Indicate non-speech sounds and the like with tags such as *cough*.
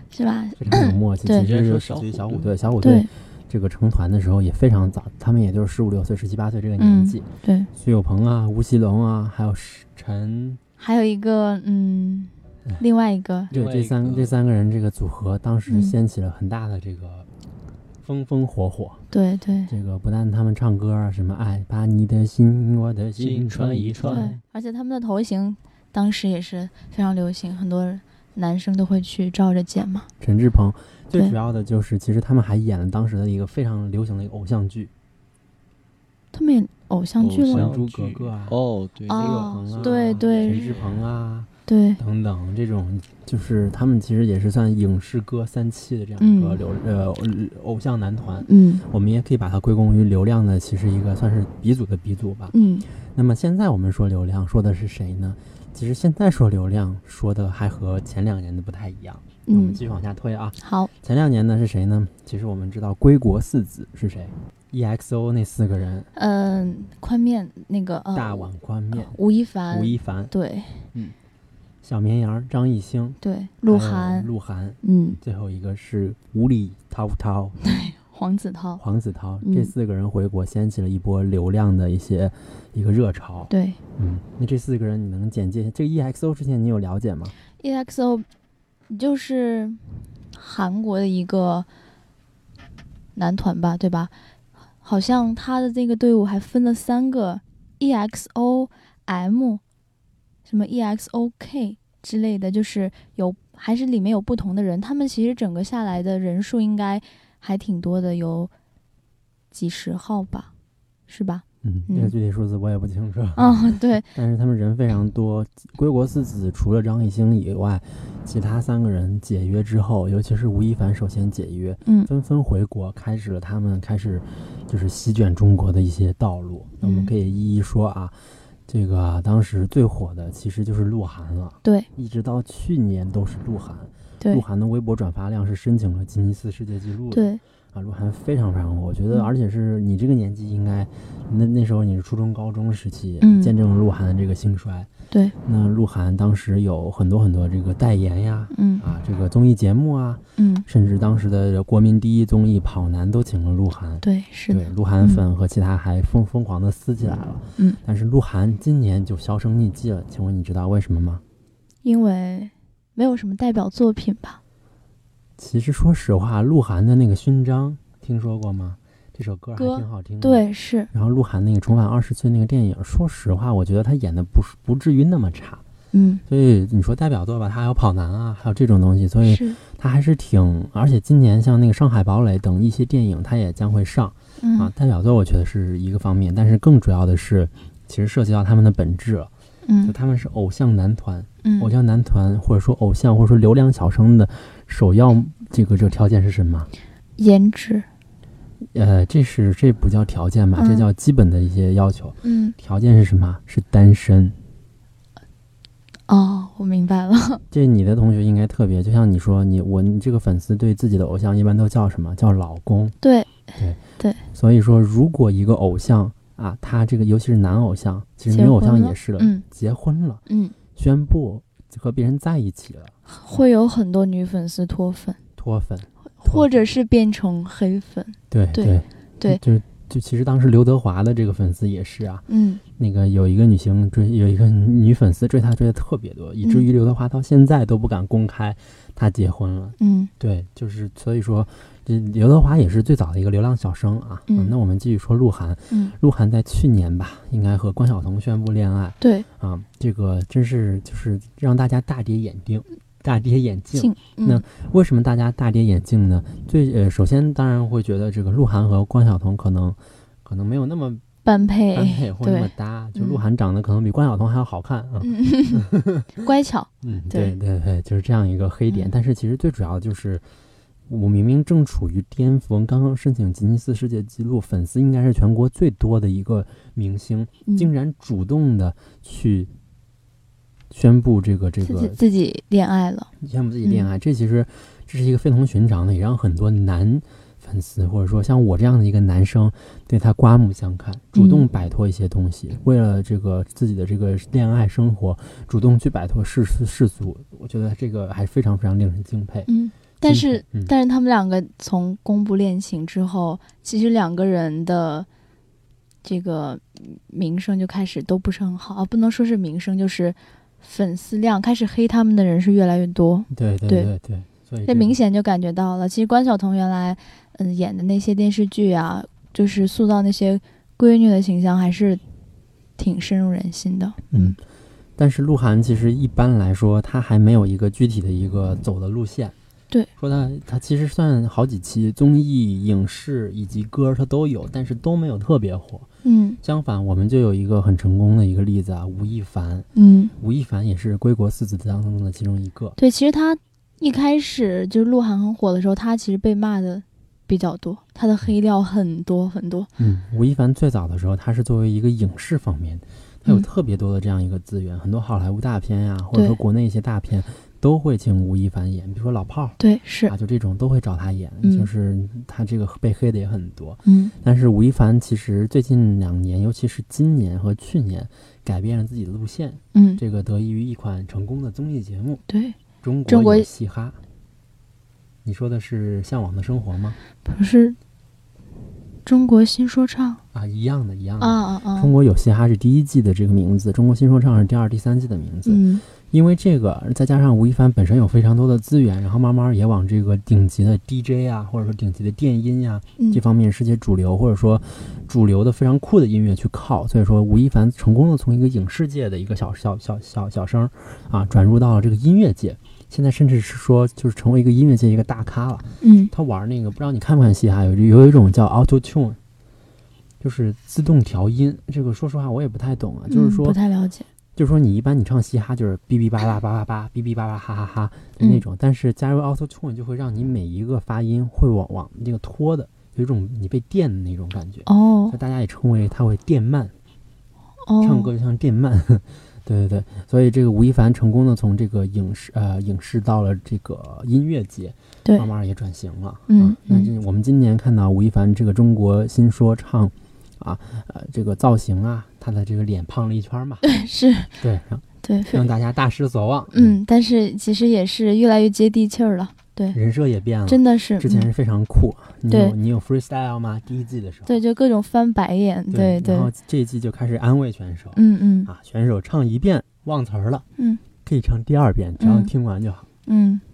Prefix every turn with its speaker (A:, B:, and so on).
A: 是吧？
B: 非常有
C: *clears throat*
B: 默契。
A: 对
B: 其实
C: 直
B: 就
C: 接说
B: 是
C: 小
B: 对于
C: 虎嗯
B: 小虎
C: 队
B: 队，小虎队
A: 对
B: 这个成团的时候也非常早，他们也就是十五六岁、十七八岁这个年
A: 嗯
B: 纪。
A: 对，
B: 苏有朋啊，吴奇隆啊，还有石
C: 嗯
B: 陈
A: 还有一个嗯，另外一个
B: 对，
C: 另外
B: 这
C: 一
B: 三
C: 个
B: 这三个人这个组合，当时
A: 嗯
B: 掀起了很大的这个风风火火。
A: 对对
B: 这个不但他们唱歌啊，什么爱把你的心，我的心
C: 心
B: 穿
C: 穿
B: 一
C: 一
B: 穿
C: 穿
A: 对，而且他们的头型当时也是非常流行，很多男生都会去照着剪嘛。
B: 陈志朋。最
A: 对
B: 主要的就是，其实他们还演了当时的一个非常流行的一个偶像剧
A: 他们也偶像剧
B: 偶
A: 了，
B: 像剧
C: 哦，对，
B: 《苏有
A: 哦
B: 朋》啊，
A: 对对
B: 陈志朋啊
A: 对，
B: 等等，这种就是他们其实也是算影视歌三栖的这样一
A: 嗯
B: 个流、呃偶像男团，
A: 嗯
B: 我们也可以把它归功于流量的其实一个算是鼻祖的鼻祖吧。
A: 嗯，
B: 那么现在我们说流量，说的是谁呢？其实现在说流量，说的还和前两年的不太一样。那我们
A: 嗯
B: 继续往下推啊，
A: 好，
B: 前两年呢是谁呢？其实我们知道归国四子是谁，EXO 那四个人，
A: 嗯，宽面那个呃，
B: 大碗宽面、
A: 吴亦凡，
B: 吴亦凡、
A: 对
B: 小绵羊、张艺兴、
A: 对，鹿
B: 还有
A: 晗，
B: 鹿晗，
A: 嗯，
B: 最后一个是吴礼涛涛、
A: 黄子韬，
B: 黄子韬，
A: 哦嗯
B: 这四个人回国掀起了一波流量的一些一个热潮。
A: 对
B: 嗯，那这四个人你能简介一下？这个 EXO 之前你有了解吗？
A: ，EXO E 就是韩国的一个男团吧，对吧？好像他的这个队伍还分了三个 EXO M，什么 EXO K 之类的，就是有还是里面有不同的人，他们其实整个下来的人数应该还挺多的，有几十号吧，是吧？
B: 嗯，这个
A: 嗯
B: 具体数字我也不清楚。
A: 嗯， *laughs* 对，
B: *laughs* 但是他们人非常多。归国四子除了张艺兴以外，其他三个人解约之后，尤其是吴亦凡首先解约，
A: 嗯
B: 纷纷回国，开始了他们开始就是席卷中国的一些道路。那我们
A: 嗯
B: 可以一一说啊。这个当时最火的其实就是鹿晗了，
A: 对，
B: 一直到去年都是鹿晗。
A: 对
B: 鹿晗的微博转发量是申请了吉尼斯世界纪录的。
A: 对，
B: 啊，鹿晗非常非常火，我觉得，
A: 嗯
B: 而且是你这个年纪应该，那那时候你是初中、高中时期，
A: 嗯
B: 见证了鹿晗的这个兴衰。
A: 对，
B: 那鹿晗当时有很多很多这个代言呀，
A: 嗯
B: 啊，这个综艺节目啊，
A: 嗯，
B: 甚至当时的国民第一综艺《跑男》都请了鹿晗。
A: 对，是
B: 对
A: 的，，
B: 鹿晗粉和其他还疯疯狂的撕起来了。
A: 嗯，
B: 但是鹿晗今年就销声匿迹了，请问你知道为什么吗？
A: 因为没有什么代表作品吧？
B: 嗯其实说实话，鹿晗的那个勋章听说过吗？这首歌还
A: 歌
B: 挺好听的。。
A: 对，是，
B: 然后鹿晗那个《重返二十岁》那个电影，说实话，我觉得他演的不是不至于那么差，
A: 嗯，
B: 所以你说代表作吧，它还有跑男啊，还有这种东西，所以
A: 是，
B: 它还是挺，而且今年像那个《上海堡垒》等一些电影，它也将会上啊
A: 嗯。
B: 代表作我觉得是一个方面，但是更主要的是，其实涉及到他们的本质了，就
A: 嗯
B: 他们是偶像男团，
A: 嗯，
B: 偶像男团或者说偶像或者说流量小生的首要这个这个条件是什么？
A: 颜值，
B: 呃，这是这不叫条件吧，
A: 嗯
B: 这叫基本的一些要求。
A: 嗯，
B: 条件是什么？是单身。
A: 哦，我明白了， *laughs*
B: 这你的同学应该特别，就像你说你我你这个粉丝对自己的偶像一般都叫什么？叫老公。
A: 对，
B: 所以说，如果一个偶像啊，他这个尤其是男偶像，其实
A: 结
B: 女偶
A: 婚
B: 像
A: 了
B: 也是了，
A: 嗯
B: 结婚了，
A: 嗯，
B: 宣布和别人在一起了，
A: 会有很多女粉丝脱粉，
B: 脱粉。脱
A: 或者
B: 粉
A: 是变成黑粉，
B: 对
A: 对对
B: 对，就就其实当时刘德华的这个粉丝也是啊，
A: 嗯
B: 那个有一个女星追，有一个女粉丝追他追的特别多，以至于刘德华到现在都不敢公开他结婚了。
A: 嗯
B: 对，就是所以说，这刘德华也是最早的一个流浪小生啊。
A: 嗯
B: 那我们继续说鹿晗，
A: 嗯，
B: 鹿晗在去年吧，应该和关晓彤宣布恋爱
A: 对，
B: 啊，这个真是就是让大家大跌眼镜，大跌眼镜。
A: 性，嗯
B: 那为什么大家大跌眼镜呢？最呃，首先当然会觉得这个鹿晗和关晓彤可能可能没有那么
A: 般配，
B: 般配或那么
A: 哎对，
B: 搭，
A: 嗯
B: 就鹿晗长得可能比关晓彤还要好看啊。
A: *laughs* 乖巧，
B: 嗯，
A: 对
B: 对对对，就是这样一个黑点。
A: 嗯
B: 但是其实最主要的就是，我明明正处于巅峰，刚刚申请吉尼斯世界纪录，粉丝应该是全国最多的一个明星，*laughs*
A: 嗯
B: 竟然主动的去宣布这个这
A: 自己
B: 个
A: 自己恋爱了，
B: 宣布自己
A: 嗯
B: 恋爱，这其实这是一个非同寻常的，也让很多男粉丝或者说像我这样的一个男生对他刮目相看，主动
A: 嗯
B: 摆脱一些东西，为了这个自己的这个恋爱生活，主动去摆脱世世世俗，我觉得这个还非常非常令人敬佩。
A: 嗯，但
B: 敬佩
A: 是
B: 嗯、
A: 但是他们两个从公布恋情之后，其实两个人的这个名声就开始都不是很好啊，不能说是名声，就是粉丝量开始黑他们的人是越来越多。
B: 对对
A: 对
B: 对对，所以
A: 这
B: 个
A: 明显就感觉到了，其实关晓彤原来嗯、演的那些电视剧啊，就是塑造那些闺女的形象，还是挺深入人心的。
B: 嗯。但是鹿晗其实一般来说，他还没有一个具体的一个走的路线。
A: 对，
B: 说他他其实算好几期综艺、影视以及歌他都有，但是都没有特别火。
A: 嗯
B: 相反，我们就有一个很成功的一个例子啊，吴亦凡。
A: 嗯，
B: 吴亦凡也是归国四子当中的其中一个。
A: 对，其实他一开始就是鹿晗很火的时候，他其实被骂的比较多，他的黑料很多很多。
B: 嗯，吴亦凡最早的时候，他是作为一个影视方面，他有
A: 嗯
B: 特别多的这样一个资源，很多好莱坞大片呀、或者
A: 对
B: 说国内一些大片都会请吴亦凡演，比如说《老炮儿》。
A: 对，是
B: 啊，，就这种都会找他演，
A: 嗯
B: 就是他这个被黑的也很多。
A: 嗯
B: 但是吴亦凡其实最近两年，尤其是今年和去年，改变了自己的路线，
A: 嗯，
B: 这个得益于一款成功的综艺节目
A: 对，
B: 《中
A: 中
B: 国
A: 国
B: 有嘻哈》。你说的是《向往的生活》吗？
A: 不是中国新说唱
B: 啊，一样的，一样的。
A: 啊啊啊
B: 中！国有嘻哈是第一季的这个名字，中国新说唱是第二、第三季的名字。
A: 嗯
B: 因为这个，再加上吴亦凡本身有非常多的资源，然后慢慢也往这个顶级的 DJ 啊，或者说顶级的电音啊呀、
A: 嗯
B: 这方面世界主流或者说主流的非常酷的音乐去靠，所以说吴亦凡成功的从一个影视界的一个小小小小小生儿啊，转入到了这个音乐界，现在甚至是说就是成为一个音乐界一个大咖了。
A: 嗯
B: 他玩那个不知道你看不看嘻哈，有有一种叫 Auto Tune，就是自动调音，这个说实话我也不太懂啊，就是
A: 嗯
B: 说、
A: 不太了解。
B: 就是说你一般你唱嘻哈就是哔哔叭叭叭叭叭哔哔叭叭哈哈哈就那种，但是加入 Auto Tune 就会让你每一个发音会往往那个拖的，有一种你被电的那种感觉，
A: 哦
B: 所以大家也称为它为电慢，
A: 哦，
B: 唱歌就像电慢。对对对，所以这个吴亦凡成功的从这个影视呃影视到了这个音乐界，
A: 对
B: 慢慢也转型了。
A: 嗯
B: 啊那
A: 嗯
B: 这我们今年看到吴亦凡这个中国新说唱啊，呃，这个造型啊，他的这个脸胖了一圈嘛，
A: 是，
B: 对，让
A: 对，
B: 让大家大失所望。，
A: 嗯，但是其实也是越来越接地气儿了，
B: 嗯人设也变了。
A: 真的是。
B: 啊之前
A: 嗯
B: 是非常酷，你
A: 对
B: 有你有 freestyle 吗？第一季的时候，
A: 对，就各种翻白眼，对对
B: 然，后这一季就开始安慰选手、
A: 嗯嗯
B: 啊，选手唱一遍忘词儿了，
A: 嗯
B: 可以唱第二遍，只要
A: 嗯
B: 听完就好。
A: 嗯，